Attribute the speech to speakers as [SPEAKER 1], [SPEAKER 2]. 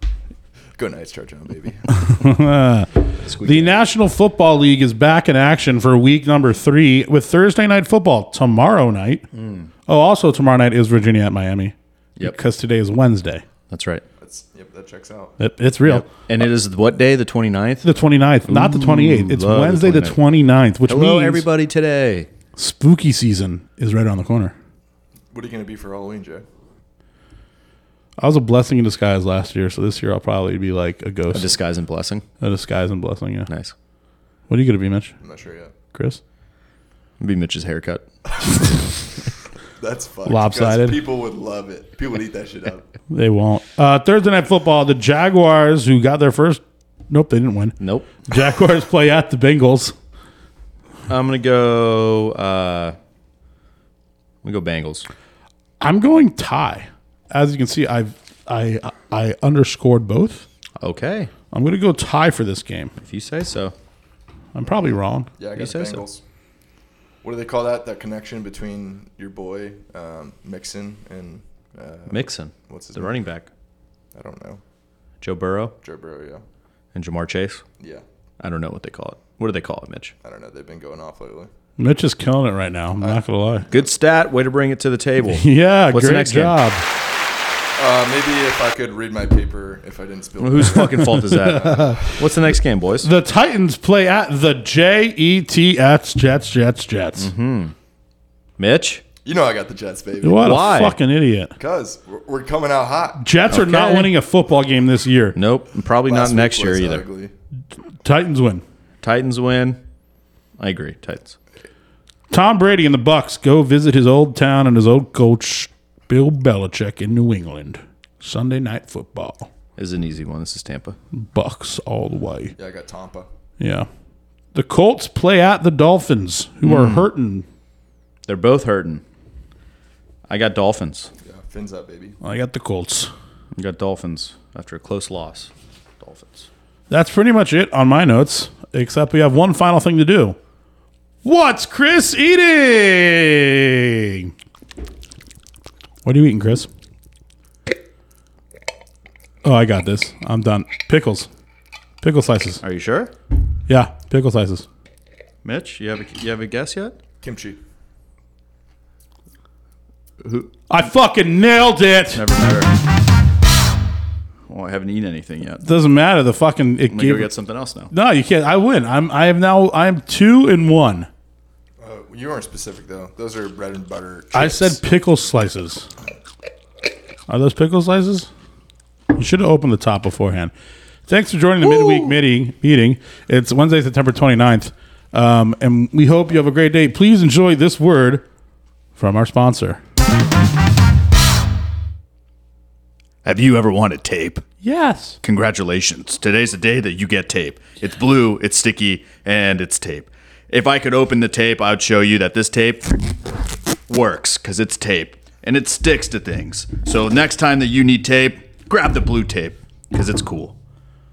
[SPEAKER 1] Go Knights, Church on, baby.
[SPEAKER 2] The National Football League is back in action for week number three with Thursday night football tomorrow night. Oh, also tomorrow night is Virginia at Miami.
[SPEAKER 3] Hmm. Yep.
[SPEAKER 2] Because today is Wednesday.
[SPEAKER 3] That's right.
[SPEAKER 1] That's, yep, that checks out.
[SPEAKER 2] It, it's real.
[SPEAKER 3] And it is what day? The 29th?
[SPEAKER 2] The 29th, not the 28th. It's
[SPEAKER 3] love the
[SPEAKER 2] Wednesday the 29th, which
[SPEAKER 3] Hello,
[SPEAKER 2] means
[SPEAKER 3] everybody, today.
[SPEAKER 2] spooky season is right around the corner.
[SPEAKER 1] What are you going to be for Halloween, Jay?
[SPEAKER 2] I was a blessing in disguise last year, so this year I'll probably be like a ghost. A,
[SPEAKER 3] Disguise and blessing.
[SPEAKER 2] disguise and blessing, yeah.
[SPEAKER 3] Nice.
[SPEAKER 2] What are you going to be, Mitch?
[SPEAKER 1] I'm not sure yet.
[SPEAKER 2] Chris?
[SPEAKER 3] It'd be Mitch's haircut.
[SPEAKER 1] That's fucked.
[SPEAKER 2] Lopsided.
[SPEAKER 1] because People would love it. People would eat that shit up.
[SPEAKER 2] They won't. Uh, Thursday night football, the Jaguars, who got their first. Nope, they didn't win.
[SPEAKER 3] Nope.
[SPEAKER 2] Jaguars play at the Bengals.
[SPEAKER 3] I'm gonna go. Uh, we go Bengals.
[SPEAKER 2] I'm going tie. As you can see, I've I I underscored both.
[SPEAKER 3] Okay,
[SPEAKER 2] I'm going to go tie for this game.
[SPEAKER 3] if you say so.
[SPEAKER 2] I'm probably wrong.
[SPEAKER 1] Yeah, I
[SPEAKER 3] You
[SPEAKER 1] got the
[SPEAKER 3] say so.
[SPEAKER 1] Bengals. What do they call that? That connection between your boy um, Mixon and uh,
[SPEAKER 3] Mixon,
[SPEAKER 1] What's his
[SPEAKER 3] the
[SPEAKER 1] name?
[SPEAKER 3] running back?
[SPEAKER 1] I don't know
[SPEAKER 3] Joe Burrow
[SPEAKER 1] Joe Burrow.
[SPEAKER 3] and Jamar Chase.
[SPEAKER 1] Yeah, yeah.
[SPEAKER 3] I don't know what they call it. What do they call it, Mitch?
[SPEAKER 1] I don't know. They've been going off lately.
[SPEAKER 2] Mitch is killing it right now. I'm not going to lie.
[SPEAKER 3] Good stat. Way to bring it to the table.
[SPEAKER 2] Yeah,
[SPEAKER 3] What's the
[SPEAKER 2] great
[SPEAKER 3] next game?
[SPEAKER 2] job.
[SPEAKER 1] Uh, maybe if I could read my paper, if I didn't spill.
[SPEAKER 3] Whose fucking fault is that? What's the next game, boys?
[SPEAKER 2] The Titans play at the Jets, Jets, Jets, Jets.
[SPEAKER 3] Mm-hmm. Mitch.
[SPEAKER 1] You know I got the Jets, baby.
[SPEAKER 2] What
[SPEAKER 3] Why?
[SPEAKER 2] a fucking idiot.
[SPEAKER 1] Because we're, we're coming out hot.
[SPEAKER 2] Jets are
[SPEAKER 3] Okay.
[SPEAKER 2] not
[SPEAKER 3] winning
[SPEAKER 2] winning a football game this year.
[SPEAKER 3] Nope. Probably
[SPEAKER 1] Last
[SPEAKER 3] not
[SPEAKER 1] week
[SPEAKER 3] next year
[SPEAKER 1] was
[SPEAKER 3] either.
[SPEAKER 1] ugly.
[SPEAKER 2] Titans win.
[SPEAKER 3] Titans win. I agree. Titans.
[SPEAKER 2] Tom Brady and the Bucks go visit his old town and his old coach Bill Belichick in New England. Sunday night football.
[SPEAKER 3] This is an easy one. This is Tampa.
[SPEAKER 2] Bucks all the way.
[SPEAKER 1] Yeah, I got Tampa.
[SPEAKER 2] Yeah. The Colts play at the Dolphins, who are
[SPEAKER 3] Hmm.
[SPEAKER 2] hurting.
[SPEAKER 3] They're both hurting. I got Dolphins.
[SPEAKER 1] Yeah, fins up, baby.
[SPEAKER 2] I got the Colts.
[SPEAKER 3] I got Dolphins after a close loss. Dolphins.
[SPEAKER 2] That's pretty much it on my notes, except we have one final thing to do. What's Chris eating? What are you eating, Chris? Oh, I got this. I'm done. Pickles. Pickle slices.
[SPEAKER 3] Are you sure?
[SPEAKER 2] Yeah, pickle slices.
[SPEAKER 3] Mitch, you have a, you have a guess yet?
[SPEAKER 1] Kimchi.
[SPEAKER 2] I fucking nailed it.
[SPEAKER 3] Never, never. Well, I haven't eaten anything yet. I'm
[SPEAKER 2] Doesn't matter. The fucking it
[SPEAKER 3] gonna go
[SPEAKER 2] gave.
[SPEAKER 3] get something else now.
[SPEAKER 2] no, you can't. I win. I'm. I am now. I am two and one.
[SPEAKER 1] Uh, you weren't specific though. Those are bread and butter.
[SPEAKER 2] I
[SPEAKER 1] chips.
[SPEAKER 2] said pickle slices. Are those pickle slices? You should have opened the top beforehand. Thanks for joining the midweek meeting. meeting. It's Wednesday, September 29th. Um, and we hope you have a great day. Please enjoy this word from our sponsor.
[SPEAKER 3] Have you ever wanted tape?
[SPEAKER 2] Yes.
[SPEAKER 3] Congratulations. Today's the day that you get tape. It's blue, it's sticky, and it's tape. if I could open the tape, I would show you that this tape works because it's tape and it sticks to things. So next time that you need tape, grab the blue tape because it's cool.